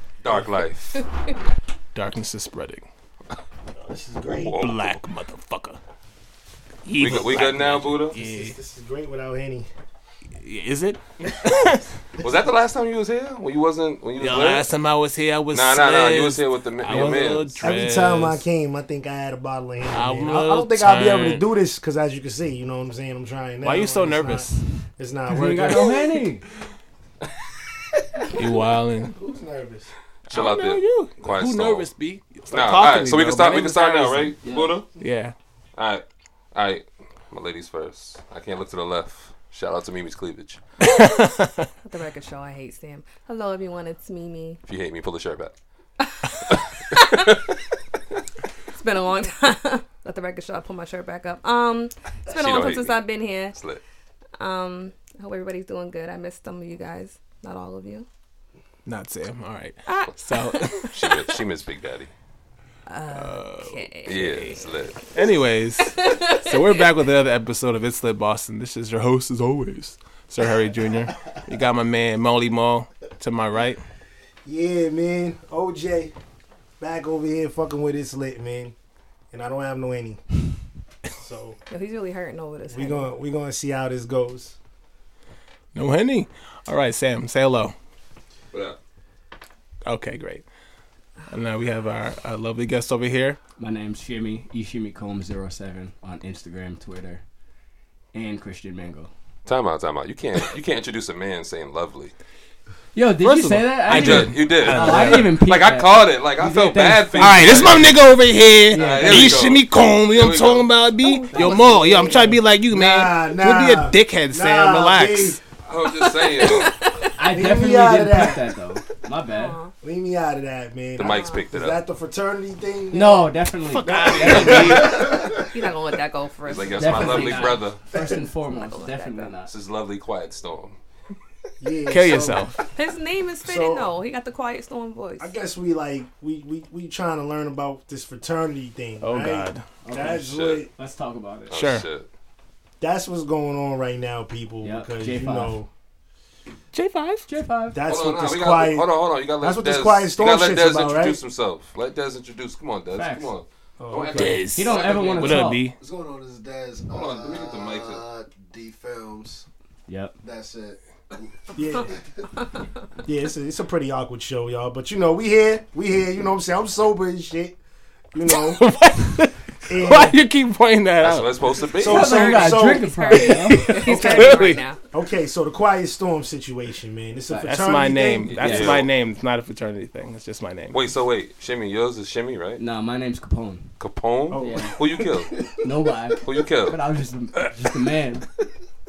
Dark life. Darkness is spreading. this is great. Whoa. Black motherfucker. We, Evil good- we black good now, Buddha? Yeah. This, this is great without any. Is it? Was that the last time you was here? When you wasn't? When you was The lit? last time I was here, I was Nah, nah, nah. You was slim. here with the ma- I your was a little man. drunk. Every Dress. time I came, I think I had a bottle of Henny. I man. I, I will don't think I'll be able to turn. do this because, as you can see, you know what I'm saying. I'm trying. Now, Why you so and it's nervous? not- it's not You ain't working. got no henny. You wildin'. Who's nervous? Chill out there. you. Quiet Who storm. nervous, B? Stop Nah, all talking right. to So me, we can though. start. My We name can is start now, Harrison. right, Buddha? Yeah. All right, all right. My ladies first. I can't look to the left. Shout out to Mimi's cleavage. Let the record show I hate Sam. Hello, everyone. It's Mimi. If you hate me, pull the shirt back. It's been a long time. Let the record show. I pull my shirt back up. Um, it's been She a don't long hate time since me. I've been here. It's lit. Um, I hope everybody's doing good. I missed some of you guys. Not all of you. Not Sam. All right. Ah. So, She miss, she miss Big Daddy. Okay. Yeah, it's lit. anyways, so we're back with another episode of It's Lit Boston. This is your host, as always, Sir Harry Jr. You got my man Molly Mall to my right. Yeah, man. OJ, back over here fucking with this lit, man. And I don't have no any. So Yo, he's really hurting over this. we honey. gonna we gonna see how this goes. No henny. All right, Sam. Say hello. What up? Okay, great. And now we have our, our lovely guest over here. My name's Shimmy, Ishimi Combs07 on Instagram, Twitter, and Christian Mango. Time out, time out. You can't you can't introduce a man saying lovely. Yo, did First you of say all, that? I You didn't did. even- You did. Oh, I didn't even peep Like I that. caught it. Like I You felt did, thanks. bad for you. All right, this is my nigga over here. Yeah, there we he go. shimmy comb. You know what I'm There we talking about, B? that yo, was Maul, me. yo, I'm trying to be like you, man. Nah, Don't be a nah. dickhead, Sam. Nah, Relax. I was just saying. I Leave me definitely out of didn't that. peep that though. My bad. Aw. leave, leave me out of that, man. The mics picked Is it up. that the fraternity thing? No, definitely. You're not gonna let that go for us. It's like that's my Definitely lovely not. brother. First and I'm not gonna foremost, let that definitely go. This not. is lovely quiet storm. Yeah, Kill so yourself. His name is fitting So- though. He got the quiet storm voice. I guess we like we we we trying to learn about this fraternity thing. Oh right? God. Okay, That's Shit. what let's talk about it. Oh, Sure. Shit. that's what's going on right now, people. Yep, because J5. you know J five. J five. that's hold on, what nah, this we gotta- quiet. hold on, hold on. You gotta let That's what Dez, this quiet storm You gotta let shit's Dez about, introduce right? himself. Let Dez introduce. Come on, Dez. Facts. Come on. Oh, Don't okay. act He don't ever want to What talk. up, B? What's going on? This is Dez. Hold on, let me get the mic Uh, D Films. Yep. That's it. Yeah, yeah, it's a, it's a pretty awkward show, y'all. But you know, we here, we here. You know what I'm saying? I'm sober and shit. You know. And Why you keep pointing that That's what out? it's supposed to be. So- Sounds like you got a so- drinking He's problem, hurting. yo. He's Okay. hurting Really? right now. okay, so the Quiet Storm situation, man. It's a fraternity That's That's my thing. name. That's Yeah. my name. It's not a fraternity thing. It's just my name. wait, so wait, Shimmy, yours is Shimmy, right? Nah, my name's Capone. Capone. Oh. Yeah. Who you kill? No lie. Who you But kill? I was just just a man.